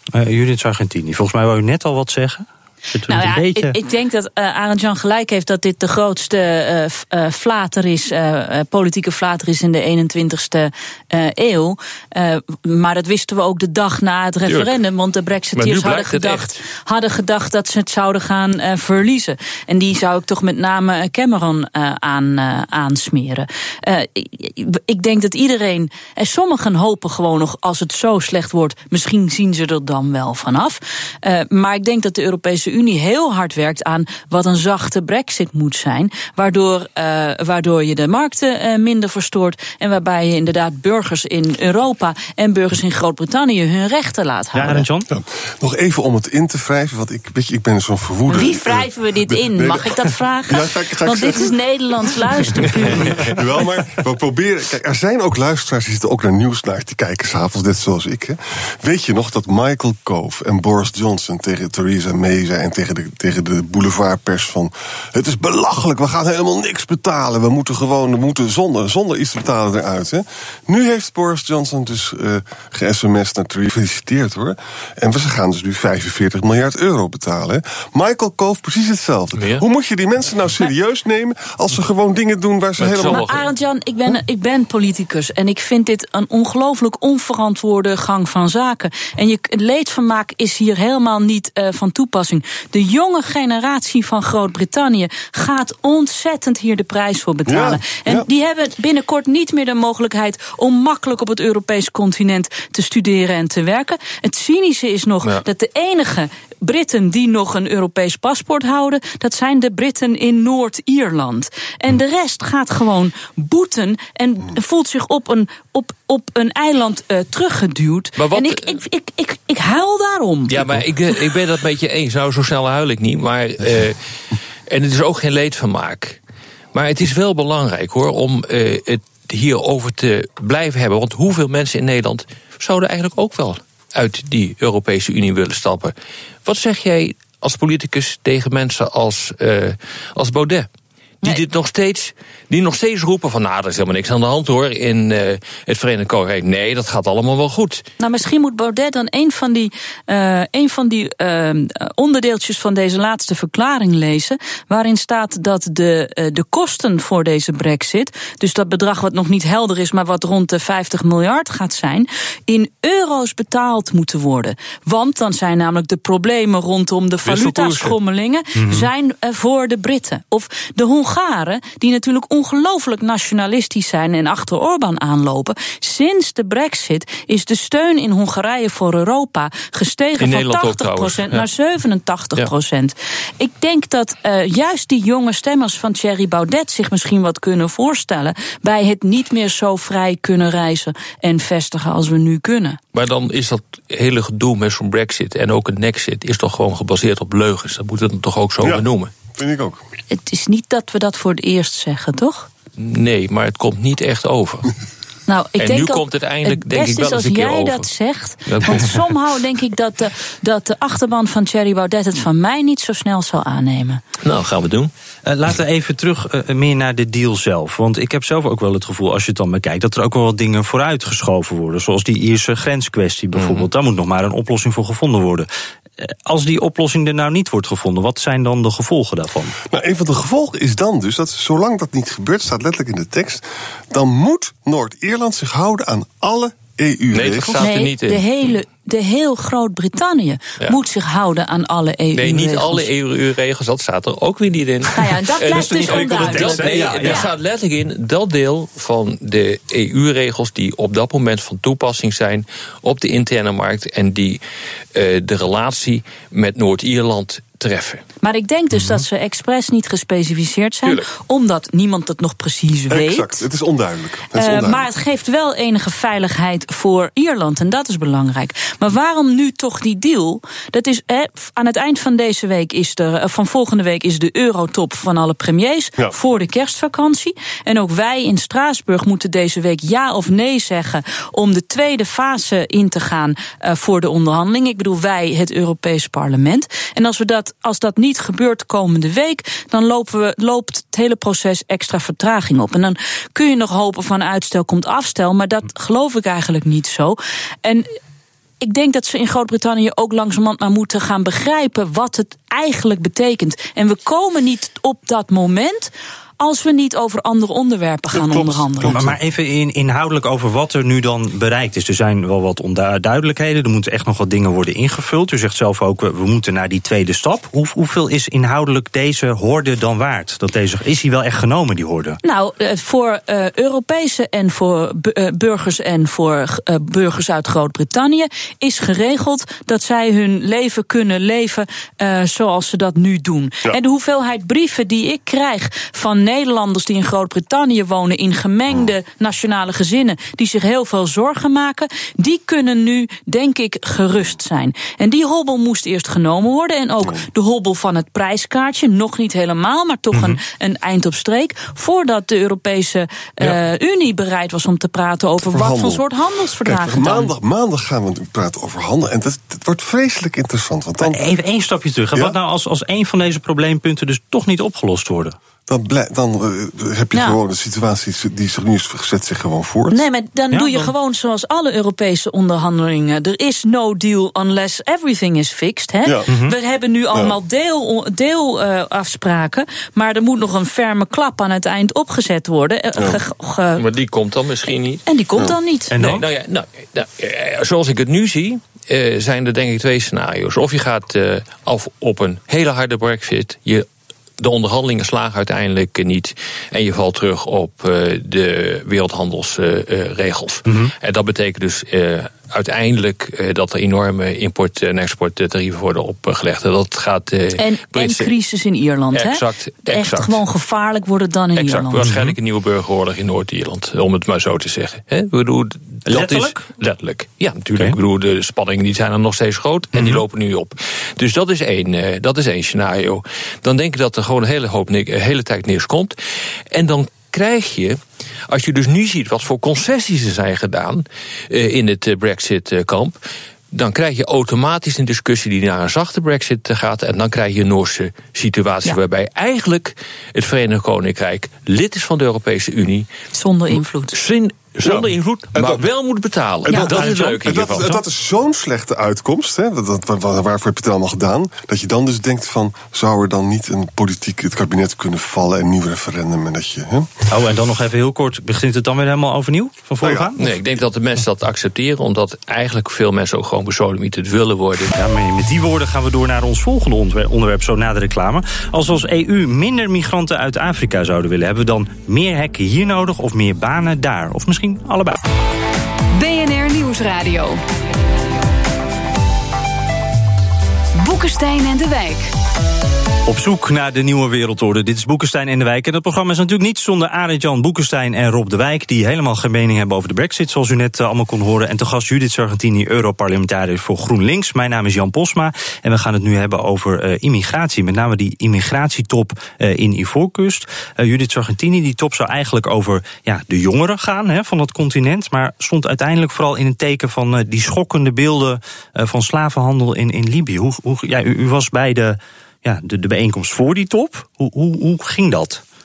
Judith Sargentini, volgens mij wou u net al wat zeggen. Nou ja, ik, ik, denk dat uh, Arend Jan gelijk heeft dat dit de grootste uh, uh, flater is, politieke flater is in de 21ste eeuw. maar dat wisten we ook de dag na het referendum, want de Brexiteers hadden gedacht, hadden gedacht dat ze het zouden gaan verliezen. En die zou ik toch met name Cameron aan, aansmeren. ik denk dat iedereen, en sommigen hopen gewoon nog als het zo slecht wordt, misschien zien ze er dan wel vanaf. maar ik denk dat de Europese Unie heel hard werkt aan wat een zachte brexit moet zijn. Waardoor, uh, waardoor je de markten uh, minder verstoort. En waarbij je inderdaad burgers in Europa en burgers in Groot-Brittannië hun rechten laat houden. Ja, John? Ja, nog even om het in te wrijven, want ik, weet je, ik ben zo'n verwoede. Wie wrijven we dit in? Mag ik dat vragen? Ja, ga ik, ga want dit is Nederlands luisterpubliek. Wel, maar we proberen. Kijk, er zijn ook luisteraars die zitten ook naar nieuws naar te kijken, s'avonds, net zoals ik. Hè. Weet je nog dat Michael Cove en Boris Johnson tegen Theresa May zei en tegen de, tegen de boulevardpers van... het is belachelijk, we gaan helemaal niks betalen. We moeten gewoon we moeten zonder, zonder iets te betalen eruit. Hè. Nu heeft Boris Johnson dus uh, ge-sms naar Theresa gefeliciteerd hoor. En we gaan dus nu 45 miljard euro betalen. Hè. Michael Cove precies hetzelfde. Hoe moet je die mensen nou serieus nemen... als ze gewoon dingen doen waar ze helemaal... Maar Arend Jan, ik ben, ik ben politicus... en ik vind dit een ongelooflijk onverantwoorde gang van zaken. En je, leedvermaak is hier helemaal niet uh, van toepassing. De jonge generatie van Groot-Brittannië gaat ontzettend hier de prijs voor betalen. Ja, en ja. die hebben binnenkort niet meer de mogelijkheid om makkelijk op het Europese continent te studeren en te werken. Het cynische is nog ja. dat de enige Britten die nog een Europees paspoort houden, dat zijn de Britten in Noord-Ierland. En de rest gaat gewoon boeten en voelt zich op een, op, op een eiland uh, teruggeduwd. Maar wat, en ik, ik, ik, ik, ik huil daarom. Ja, maar ik, ik ben dat met je eens. Nou, zo snel huil ik niet. Maar, uh, en het is ook geen leedvermaak. Maar het is wel belangrijk hoor, om uh, het hierover te blijven hebben. Want hoeveel mensen in Nederland zouden eigenlijk ook wel uit die Europese Unie willen stappen. Wat zeg jij als politicus tegen mensen als, uh, als Baudet? Die nee. dit nog steeds, die nog steeds roepen van nou, er is helemaal niks aan de hand hoor in uh, het Verenigd Koninkrijk. Nee, dat gaat allemaal wel goed. Nou, misschien moet Baudet dan een van die, uh, een van die uh, onderdeeltjes van deze laatste verklaring lezen. Waarin staat dat de, de kosten voor deze brexit, dus dat bedrag wat nog niet helder is, maar wat rond de 50 miljard gaat zijn, in euro's betaald moeten worden. Want dan zijn namelijk de problemen rondom de valutaschommelingen mm -hmm. zijn voor de Britten. Of de Hongaren Hongaren, die natuurlijk ongelooflijk nationalistisch zijn en achter Orbán aanlopen. Sinds de brexit is de steun in Hongarije voor Europa gestegen in van 80% naar 87%. Ja. Ik denk dat uh, juist die jonge stemmers van Thierry Baudet zich misschien wat kunnen voorstellen bij het niet meer zo vrij kunnen reizen en vestigen als we nu kunnen. Maar dan is dat hele gedoe met zo'n brexit en ook een nexit is toch gewoon gebaseerd op leugens. Dat moeten we toch ook zo ja. benoemen. Vind ik ook. Het is niet dat we dat voor het eerst zeggen, toch? Nee, maar het komt niet echt over. Nou, ik en denk nu ook, komt het eindelijk, het denk ik, wel als eens een keer jij over. dat zegt. Want somehow denk ik dat de, dat de achterban van Thierry Baudet het van mij niet zo snel zal aannemen. Nou, gaan we doen. Uh, laten we even terug uh, meer naar de deal zelf. Want ik heb zelf ook wel het gevoel, als je het dan bekijkt, dat er ook wel wat dingen vooruitgeschoven worden. Zoals die Ierse grenskwestie bijvoorbeeld. Mm -hmm. Daar moet nog maar een oplossing voor gevonden worden. Als die oplossing er nou niet wordt gevonden, wat zijn dan de gevolgen daarvan? Nou, een van de gevolgen is dan dus dat zolang dat niet gebeurt, staat letterlijk in de tekst, dan moet Noord-Ierland zich houden aan alle EU-regels. Nee, dat staat er niet in. De hele de heel Groot-Brittannië ja. moet zich houden aan alle EU-regels. Nee, niet alle EU-regels, dat staat er ook weer niet in. Nou ja, dat blijft dus onduidelijk. Nee, ja, ja. Er staat letterlijk in dat deel van de EU-regels die op dat moment van toepassing zijn op de interne markt en die uh, de relatie met Noord-Ierland treffen. Maar ik denk dus mm -hmm. dat ze expres niet gespecificeerd zijn, Tuurlijk. omdat niemand het nog precies weet. Exact, het is onduidelijk. Het is uh, onduidelijk. maar het geeft wel enige veiligheid voor Ierland en dat is belangrijk. Maar waarom nu toch die deal? Dat is aan het eind van deze week is er, eh, van volgende week is de eurotop van alle premiers voor de kerstvakantie. En ook wij in Straatsburg moeten deze week ja of nee zeggen om de tweede fase in te gaan uh, voor de onderhandeling. Ik bedoel, wij, het Europees Parlement. En als, we dat, als dat niet gebeurt komende week, dan lopen we, loopt het hele proces extra vertraging op. En dan kun je nog hopen van uitstel komt afstel, maar dat geloof ik eigenlijk niet zo. En ik denk dat ze in Groot-Brittannië ook langzamerhand maar moeten gaan begrijpen wat het eigenlijk betekent. En we komen niet op dat moment als we niet over andere onderwerpen gaan onderhandelen. Maar, maar even in, inhoudelijk over wat er nu dan bereikt is. Er zijn wel wat onduidelijkheden. Er moeten echt nog wat dingen worden ingevuld. U zegt zelf ook, we moeten naar die tweede stap. Hoe, hoeveel is inhoudelijk deze horde dan waard? Dat deze, is die wel echt genomen, die horde? Nou, eh, voor uh, Europese en voor uh, burgers en voor uh, burgers uit Groot-Brittannië is geregeld dat zij hun leven kunnen leven zoals ze dat nu doen. Ja. En de hoeveelheid brieven die ik krijg van Nederlanders die in Groot-Brittannië wonen in gemengde nationale gezinnen, die zich heel veel zorgen maken, die kunnen nu, denk ik, gerust zijn. En die hobbel moest eerst genomen worden. En ook de hobbel van het prijskaartje, nog niet helemaal, maar toch een, mhm. een eind op streek. Voordat de Europese uh, Unie bereid was om te praten over, wat voor soort handelsverdragen. Kijk, maandag, maandag gaan we praten over handel. En dat, dat wordt vreselijk interessant. Want dan... Even één stapje terug. Ja? Wat nou als, als een van deze probleempunten dus toch niet opgelost worden? Dan, dan uh, heb je gewoon de situatie die zich nu is gezet zich gewoon voort. Nee, maar dan ja, doe je dan... gewoon zoals alle Europese onderhandelingen. Er is no deal unless everything is fixed. Hè? Ja. Mm -hmm. We hebben nu allemaal deel, deel uh, afspraken, maar er moet nog een ferme klap aan het eind opgezet worden. Uh, ge, ge... Maar die komt dan misschien niet. En die komt dan niet. En dan? Nee, nou ja, nou, nou, zoals ik het nu zie, uh, zijn er denk ik twee scenario's. Of je gaat uh, af op een hele harde brexit. Je de onderhandelingen slagen uiteindelijk niet. En je valt terug op de wereldhandelsregels. Mm -hmm. En dat betekent dus uiteindelijk uh, dat er enorme import- en exporttarieven worden opgelegd. Dat gaat. Uh, en, Britse... en crisis in Ierland, exact, hè? Echt exact. gewoon gevaarlijk wordt het dan in exact. Ierland. Waarschijnlijk een nieuwe burgeroorlog in Noord-Ierland, om het maar zo te zeggen. Hè? Ik bedoel, dat letterlijk? Is, letterlijk. Ja, natuurlijk. Okay. Ik bedoel, de spanningen die zijn er nog steeds groot en mm -hmm. die mhm. lopen nu op. Dus dat is één, uh, dat is één scenario. Dan denk ik dat er gewoon een hele hoop, een hele tijd niks komt. En dan krijg je, als je dus nu ziet wat voor concessies er zijn gedaan uh, in het uh, Brexit-kamp. Dan krijg je automatisch een discussie die naar een zachte brexit gaat. En dan krijg je een Noorse situatie ja. waarbij eigenlijk het Verenigd Koninkrijk lid is van de Europese Unie. Zonder invloed. Zin, zonder ja. invloed, maar dat, wel moet betalen. Ja, dat, dat is leuk. En dat, en dat is zo'n slechte uitkomst, hè, dat, dat, waarvoor heb je het allemaal gedaan, dat je dan dus denkt van, zou er dan niet een politiek het kabinet kunnen vallen en een nieuw referendum en dat je. Hè? Oh, en dan nog even heel kort, begint het dan weer helemaal overnieuw van voren nou ja. Nee, ik denk dat de mensen dat accepteren, omdat eigenlijk veel mensen ook gewoon besodemieterd willen worden. Ja, maar met die woorden gaan we door naar ons volgende onderwerp, zo na de reclame. Als we als EU minder migranten uit Afrika zouden willen, hebben we dan meer hekken hier nodig of meer banen daar? Of misschien allebei. BNR Nieuwsradio. Boekenstein en de Wijk. Op zoek naar de nieuwe wereldorde. Dit is Boekenstein en de Wijk. En dat programma is natuurlijk niet zonder Arend-Jan Boekenstein en Rob de Wijk... die helemaal geen mening hebben over de brexit, zoals u net uh, allemaal kon horen. En te gast Judith Sargentini, Europarlementariër voor GroenLinks. Mijn naam is Jan Posma en we gaan het nu hebben over uh, immigratie. Met name die immigratietop uh, in Ivoorkust. Judith Sargentini, die top zou eigenlijk over ja, de jongeren gaan hè, van het continent... maar stond uiteindelijk vooral in het teken van die schokkende beelden... van slavenhandel in, in Libië. Hoe, hoe, ja, u was bij de ja, de, de bijeenkomst voor die top. Hoe, hoe, hoe ging dat?